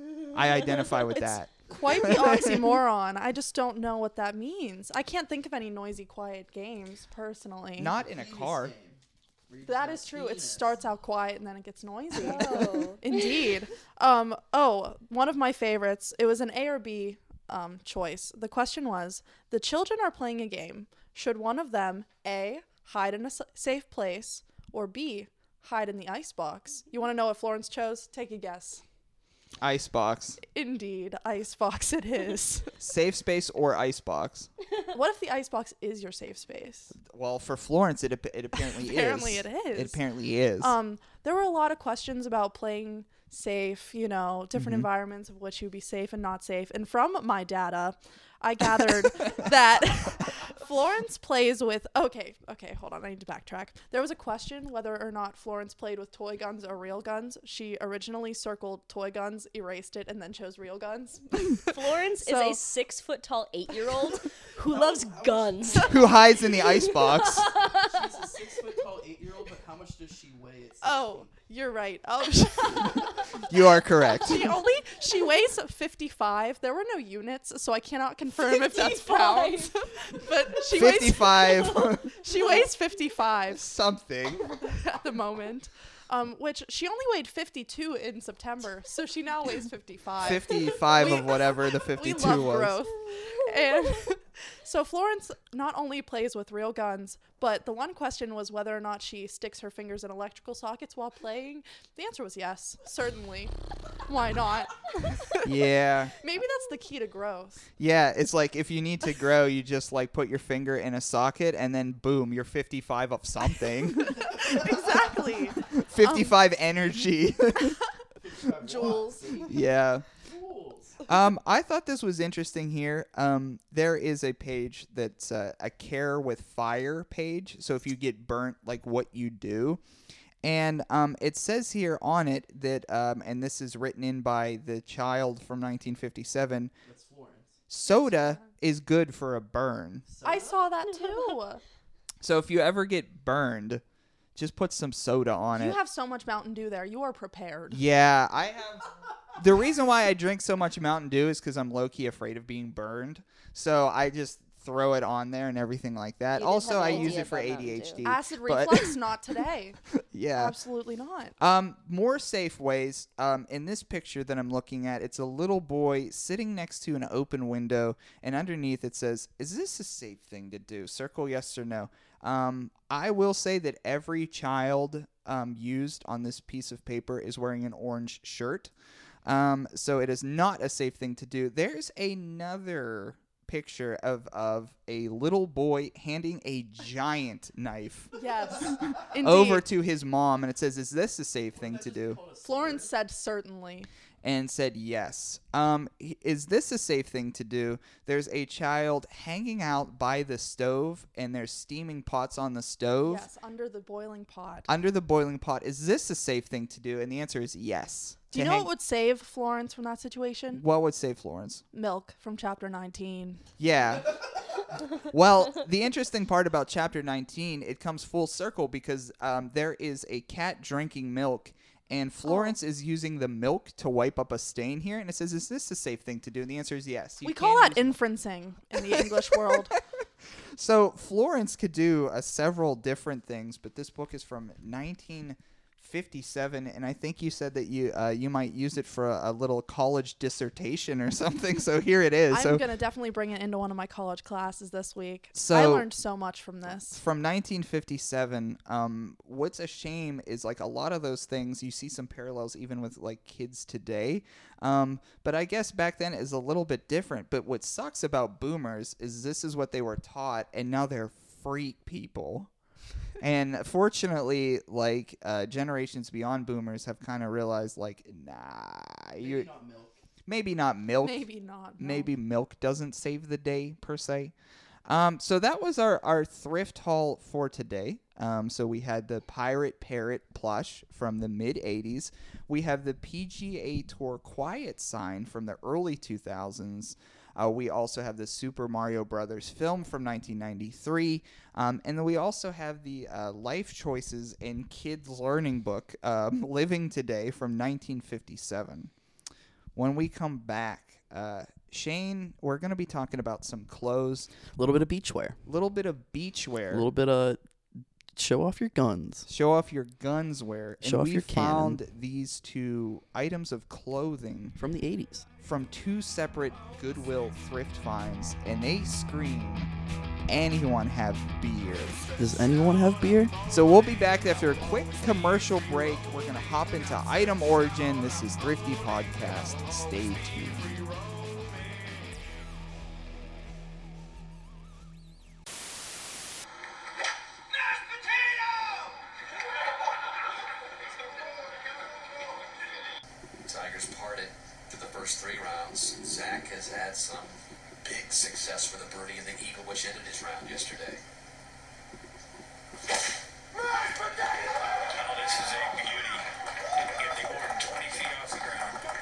I identify with that. Quite the oxymoron. I just don't know what that means. I can't think of any noisy, quiet games personally. Not in a car. that is true. It starts out quiet and then it gets noisy. Oh. Indeed. Um, oh, one of my favorites. It was an A or B um, choice. The question was the children are playing a game. Should one of them, A, hide in a s- safe place, or B, hide in the icebox? You want to know what Florence chose? Take a guess. Icebox. Indeed, icebox it is. Safe space or icebox? what if the icebox is your safe space? Well, for Florence, it, ap- it apparently, Apparently is. it is. It apparently is. Um, there were a lot of questions about playing safe, you know, different environments of which you'd be safe and not safe. And from my data, I gathered that Florence plays with. Okay, okay, hold on. I need to backtrack. There was a question whether or not Florence played with toy guns or real guns. She originally circled toy guns, erased it, and then chose real guns. Florence So- is a six foot tall eight year old who loves guns. Who hides in the icebox? She's a six foot tall eight year old, but how much does she weigh? It's oh, you're right. Oh, you are correct. she only she weighs 55 there were no units so i cannot confirm if that's pounds but she weighs 55 she weighs 55 something. at the moment um, which she only weighed 52 in september so she now weighs 55 55 We- of whatever the we 52 love was. growth and so florence not only plays with real guns but the one question was whether or not she sticks her fingers in electrical sockets while playing the answer was yes certainly why not Yeah. maybe that's the key to growth Yeah, it's like if you need to grow, you just like put your finger in a socket and then boom, you're 55 of something. Um, exactly. 55 energy. Jules. yeah. Um, I thought this was interesting here. Um, there is a page that's uh, a care with fire page. So if you get burnt, like what you do. And um, it says here on it that, um, and this is written in by the child from 1957 soda is good for a burn. I saw that too. So if you ever get burned, just put some soda on You it. have so much Mountain Dew there. You are prepared. Yeah, I have. the reason why I drink so much Mountain Dew is because I'm low key afraid of being burned. So I just throw it on there and everything like that. You did also, have I an use idea it for about Mountain Dew. ADHD. Acid but- reflux, not today. yeah. Absolutely not. Um, more safe ways. Um, in this picture that I'm looking at, it's a little boy sitting next to an open window, and underneath it says, "Is this a safe thing to do?" Circle yes or no. Um, I will say that every child um, used on this piece of paper is wearing an orange shirt, um, so it is not a safe thing to do. There's another picture of of a little boy handing a giant knife Yes. Indeed. over to his mom and it says, Is this a safe thing to do? Florence said certainly. And said, Yes. Um, h- is this a safe thing to do? There's a child hanging out by the stove and there's steaming pots on the stove Yes, under the boiling pot. under the boiling pot. Is this a safe thing to do? And the answer is yes. Do you To know hang- what would save Florence from that situation? what would save Florence? Milk from chapter 19. Yeah. well, the interesting part about chapter 19, it comes full circle because um, there is a cat drinking milk, and Oh. Florence is using the milk to wipe up a stain here. And it says, Is this a safe thing to do? And the answer is yes. You we call can that inferencing in the English world. use- So Florence could do uh, several different things, but this book is from 1957, and I think you said that you uh, you might use it for a, a little college dissertation or something. So here it is. I'm so going to definitely bring it into one of my college classes this week. I So- learned so much from this. from 1957 um, what's a shame is like a lot of those things you see some parallels even with like kids today um, but i guess back then is a little bit different but what sucks about boomers is this is what they were taught and now they're freak people and fortunately, like uh, generations beyond boomers have kind of realized, like, nah, you maybe not milk, Maybe not. no. maybe milk doesn't save the day per se. Um, so that was our, our thrift haul for today. Um, so we had the Pirate Parrot plush from the mid 80s. We have the PGA Tour Quiet sign from the early 2000s. Uh, we also have the Super Mario Brothers film from 1993. Um, and then we also have the uh, Life Choices and Kids Learning book, um, Living Today from 1957 when we come back, uh, Shane, we're going to be talking about some clothes, A little bit of beachwear. a little bit of beachwear, A little bit of show off your guns. show off your guns wear. Show off we your cannon. found these two items of clothing From the 80s. from two separate Goodwill thrift finds, and they scream, anyone have beer? Does anyone have beer? So we'll be back after a quick commercial break. We're going to hop into item origin. This is Thrifty Podcast. Stay tuned. Tigers parted through the first three rounds. Zach has had some big success for the birdie and the eagle, which ended his round yesterday. Now this is a beauty. Didn't get the board 20 feet off the ground.